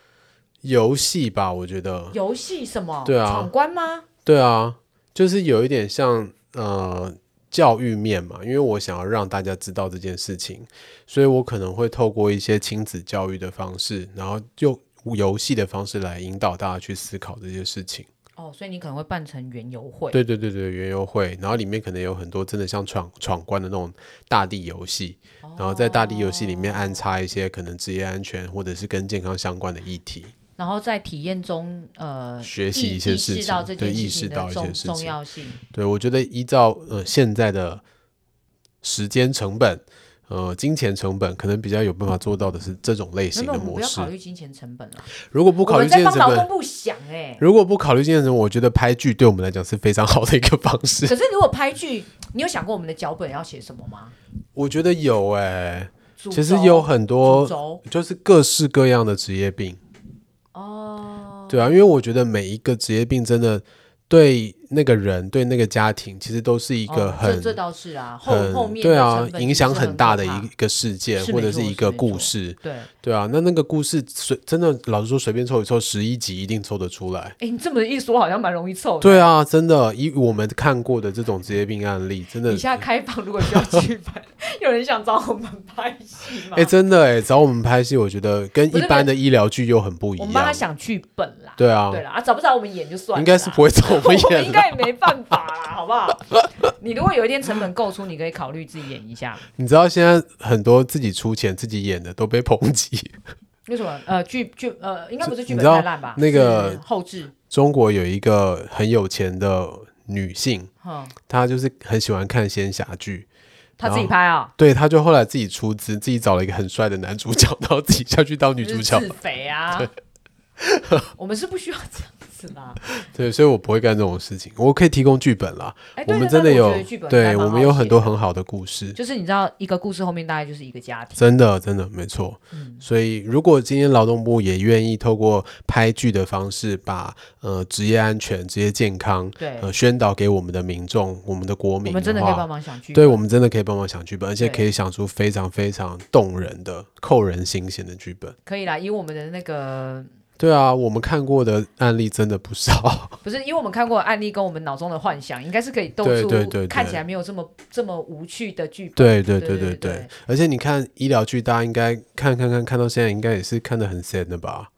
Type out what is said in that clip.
游戏吧，我觉得，游戏什么？嗯对啊闯关吗？对啊，就是有一点像呃教育面嘛，因为我想要让大家知道这件事情，所以我可能会透过一些亲子教育的方式，然后用游戏的方式来引导大家去思考这些事情。哦，所以你可能会办成园游会。对对对对，园游会，然后里面可能有很多真的像闯闯关的那种大地游戏，然后在大地游戏里面安插一些可能职业安全或者是跟健康相关的议题。然后在体验中，呃，学习意一些意事识情到这对件意识事情到的一重些事重情要性。对我觉得依照呃现在的时间成本。呃，金钱成本可能比较有办法做到的是这种类那型么的我们模不要式考。虑金钱成本了，啊如果不我考虑们金在钱帮成劳本工，部想哎、如果不考虑金钱成本，我觉得拍剧对我们来讲是非常好 的一个方式。可是如果拍剧，你有想过我们的脚本要写什么吗？我觉得有哎、主 其实轴有很多主轴就是各式各样的职业病，哦，对啊，因为我觉得每一个职业病真的对那个人、对那个家庭，其实都是一个哦很、这这倒是啊，后很后面的对啊成本影响是很很大的可怕一个事件是或者没是错一是个没故错事，对。对啊，那那个故事随真的老实说随便凑一凑十一集一定凑得出来。哎，你这么一说，好像蛮容易凑的。对啊，真的，以我们看过的这种职业病案例，真的以，下开放，如果需要剧本， 有人想找我们拍戏吗哎、？真的哎、找我们拍戏，我觉得跟不一是般的医疗剧又很不一我样们。帮他想剧本啦。对啊，对啦，啊，找不找我们演就算了啦。应该是不会找我们 我们演应啦该也没办法啦， 好不好？你如果有一天成本够出，你可以考虑自己演一下。你知道现在很多自己出钱自己演的都被抨击。 为什么？呃，剧剧呃，应该不是剧你本知道太烂吧？那个是后置，中国有一个很有钱的女性，哼，她就是很喜欢看仙侠剧，他自己拍啊，对，她就后来自己出资，自己找了一个很帅的男主角， 然后自己下去当女就主是角。自肥啊。 我们是不需要这样子 啦。对，所以我不会干这种事情，我可以提供剧本啦。哎，对我们对真的对我有觉得剧，本对还蛮我好们有很写多的很好的故事，就是你知道，一个故事后面大概就是一个家庭。真的真的没错。嗯所以如果今天劳动部也愿意透过拍剧的方式把，呃职业安全、职业健康对，呃宣导给我们的民众、我们的国我民们真的可以话帮忙想剧本。对，我们真的可以帮忙想剧本，而且对可以想出非常非常动人的、扣人心弦的剧本。可以啦，以我们的那个对啊，我们看过的案例真的不 少。不是因为我们看过的案例跟我们脑中的幻想，应该是可以斗对出对对对看起来没有这么这么无趣的剧本。对对对对对对对，而且你看医疗剧，大家应该看看看看到现在，应该也是看得很 sad 的吧？